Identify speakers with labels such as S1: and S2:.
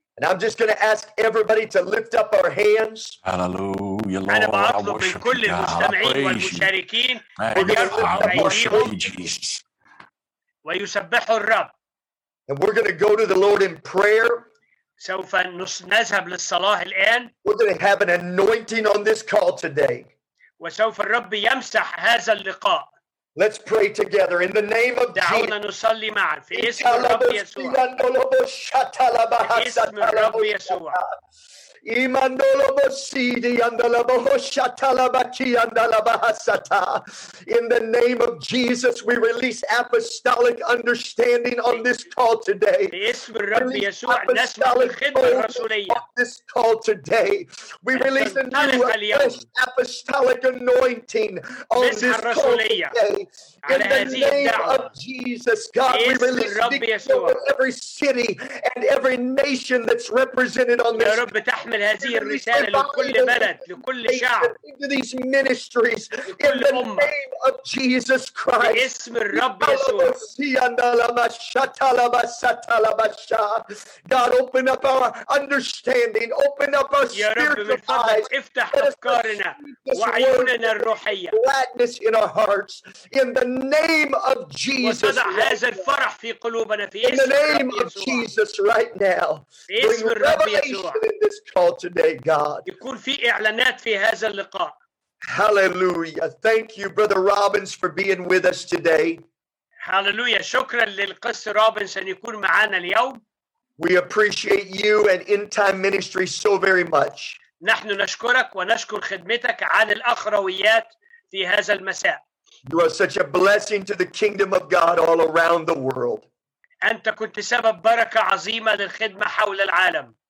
S1: And I'm just going to ask everybody to lift up our hands.
S2: Hallelujah, Lord.
S3: أنا
S2: I
S3: بطلب من
S2: worship
S3: كل
S2: you, God. I
S3: المستمعين
S2: praise you.
S3: والمشاركين
S2: Man,
S1: يرفعوا
S2: I worship
S3: أيديهم.
S2: you, Jesus.
S3: ويسبحوا الرب
S1: And we're going to go to the Lord in prayer.
S3: سوف نص- نذهب للصلاة الآن
S1: We're going to have an anointing on this call today.
S3: وسوف الرب يمسح هذا اللقاء
S1: Let's pray together in the name of
S3: دعونا
S1: Jesus.
S3: نصلي معا في اسم الرب يسوع اسم الرب يسوع.
S1: Imandolobosidi andalabohoshatalabaki andalabahasata. In the name of Jesus, we release apostolic understanding on this call today.
S3: باسم الرب
S1: Release
S3: يسوع نسمع
S1: apostolic
S3: الخدمة
S1: boldness
S3: الرسولية
S1: On this call today, we release a new
S3: تنطلق اليوم.
S1: fresh apostolic anointing on
S3: مسحة
S1: this call
S3: الرسولية
S1: today. In
S3: على
S1: the
S3: هذه
S1: name
S3: الدعوة.
S1: of Jesus, God, we
S3: باسم
S1: release
S3: الرب
S1: victory
S3: يسوع.
S1: over every city and every nation that's represented on
S3: يا
S1: this
S3: رب تحمل هذه
S1: We release
S3: الرسالة لكل
S1: revival
S3: بلد لكل شعب
S1: into these ministries in
S3: كل
S1: the
S3: أمة.
S1: name of Jesus Christ.
S3: باسم الرب يسوع
S1: God, open up our understanding, open up our
S3: يا رب من
S1: spiritual eyes.
S3: فضلك افتح
S1: Let us
S3: افكارنا
S1: receive this word
S3: وعيوننا
S1: with
S3: الروحيه
S1: gladness in our hearts. In the name of Jesus.
S3: وتضع هذا الفرح في قلوبنا في
S1: In the
S3: اسم
S1: name
S3: الرب
S1: of
S3: يسوع
S1: Jesus right now.
S3: في
S1: Bring
S3: اسم الرب
S1: revelation
S3: يسوع
S1: in this call today, God.
S3: يكون في اعلانات في هذا اللقاء
S1: Hallelujah. Thank you, Brother Robbins, for being with us today.
S3: هللويا شكرا للقس رابنس ان يكون معنا اليوم
S1: We appreciate you and End Time Ministry so very much.
S3: نحن نشكرك ونشكر خدمتك عن الاخرويات في هذا المساء
S1: You are such a blessing to the kingdom of God all around the world.
S3: انت كنت سبب بركه عظيمه للخدمه حول العالم